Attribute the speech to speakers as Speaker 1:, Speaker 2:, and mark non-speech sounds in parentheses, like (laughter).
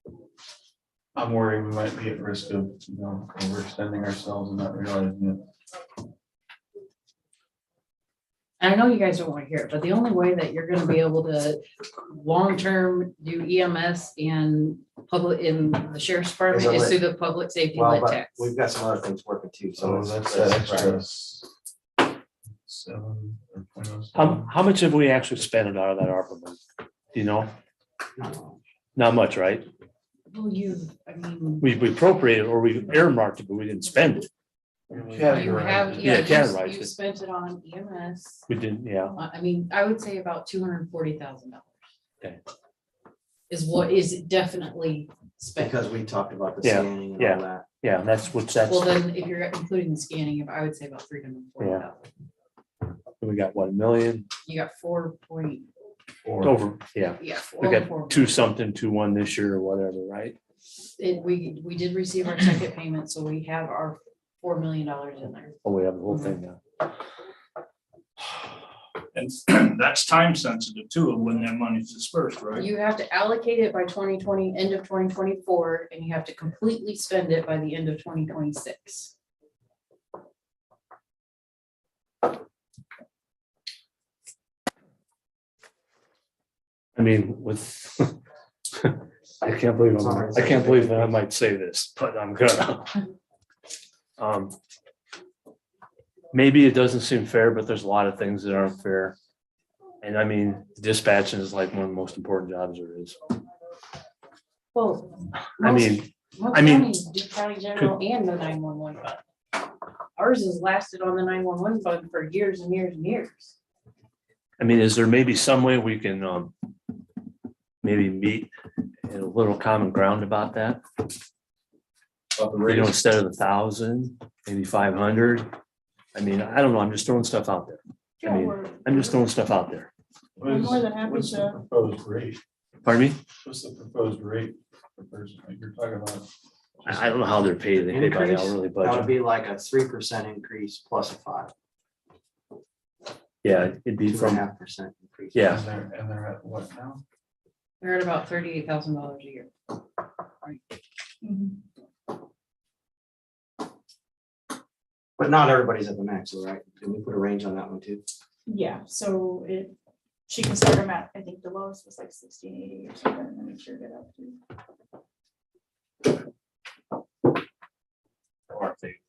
Speaker 1: I'm worried we might be at risk of, you know, overextending ourselves and not realizing
Speaker 2: And I know you guys don't want to hear it, but the only way that you're gonna be able to long-term do EMS and public, in the sheriff's department
Speaker 3: Is
Speaker 2: is
Speaker 3: it
Speaker 2: through the public safety
Speaker 3: Well,
Speaker 2: lit
Speaker 3: but
Speaker 2: tax.
Speaker 3: we've got some other things working too,
Speaker 1: it.
Speaker 3: so. it's-
Speaker 1: So Oh, that's that
Speaker 3: it's-
Speaker 1: extra. s- Seven. or point oh
Speaker 4: How,
Speaker 1: seven.
Speaker 4: how much have we actually spent out of that ARPA money? Do you know? Not much, right?
Speaker 2: Well, you, I mean,
Speaker 4: We we appropriated or we earmarked it, but we didn't spend it.
Speaker 2: you have,
Speaker 1: Categorized.
Speaker 4: Yeah,
Speaker 2: yeah,
Speaker 4: categorize
Speaker 2: you
Speaker 4: it.
Speaker 2: spent it on EMS.
Speaker 4: We didn't, yeah.
Speaker 2: I I mean, I would say about two hundred and forty thousand dollars.
Speaker 4: Okay.
Speaker 2: Is what is definitely spent.
Speaker 3: Because we talked about the
Speaker 4: Yeah,
Speaker 3: scanning and
Speaker 4: yeah.
Speaker 3: all that.
Speaker 4: Yeah, that's what that's,
Speaker 2: Well, then if you're including the scanning, I would say about three hundred and forty thousand.
Speaker 4: we got one million
Speaker 2: You got four point,
Speaker 1: Or-
Speaker 4: over, yeah.
Speaker 2: yeah. four-
Speaker 4: We
Speaker 2: four-
Speaker 4: got two something, two one this year or whatever, right?
Speaker 2: It, we, we did receive our second payment, so we have our four million dollars in there.
Speaker 4: Oh, we have the whole thing
Speaker 2: Mm-hmm.
Speaker 4: now.
Speaker 5: And (clears throat) that's time sensitive too, of when that money's dispersed, right?
Speaker 2: You have to allocate it by twenty twenty, end of twenty twenty-four, and you have to completely spend it by the end of twenty twenty-six.
Speaker 4: I mean, with, (laughs) I can't believe, I'm- I can't believe that I might say this, but
Speaker 2: (laughs)
Speaker 4: I'm gonna. Um, Maybe it doesn't seem fair, but there's a lot of things that aren't fair. And I mean, dispatching is like one of the most important jobs there is.
Speaker 2: Well.
Speaker 4: I
Speaker 2: most-
Speaker 4: mean,
Speaker 2: most
Speaker 4: I mean,
Speaker 2: counties do County general and the nine one one fund. Ours has lasted on the nine one one fund for years and years and years.
Speaker 4: I mean, is there maybe some way we can, um, maybe meet in a little common ground about that? You know, instead of a thousand, maybe five hundred? I mean, I don't know, I'm just throwing stuff out there. I mean, I'm just throwing stuff out there.
Speaker 1: What
Speaker 6: I'm
Speaker 1: is-
Speaker 6: more than happy
Speaker 1: What's the
Speaker 6: to-
Speaker 1: proposed rate?
Speaker 4: Pardon me?
Speaker 1: What's the proposed rate per person? Like you're talking about?
Speaker 4: I, I don't know how they're paid, they pay by the
Speaker 3: Increase?
Speaker 4: hourly
Speaker 3: That would
Speaker 4: budget.
Speaker 3: be like a three percent increase plus a five,
Speaker 4: Yeah, it'd be
Speaker 3: two and a
Speaker 4: from,
Speaker 3: half percent increase.
Speaker 4: yeah,
Speaker 1: And they're, and they're at what now?
Speaker 2: They're at about thirty-eight thousand dollars a year.
Speaker 6: Mm-hmm.
Speaker 3: But not everybody's at the max, all right? Can we put a range on that one too?
Speaker 6: Yeah, so it, she can start them at, I think the lowest was like sixteen eighty or something, and then sure get up to.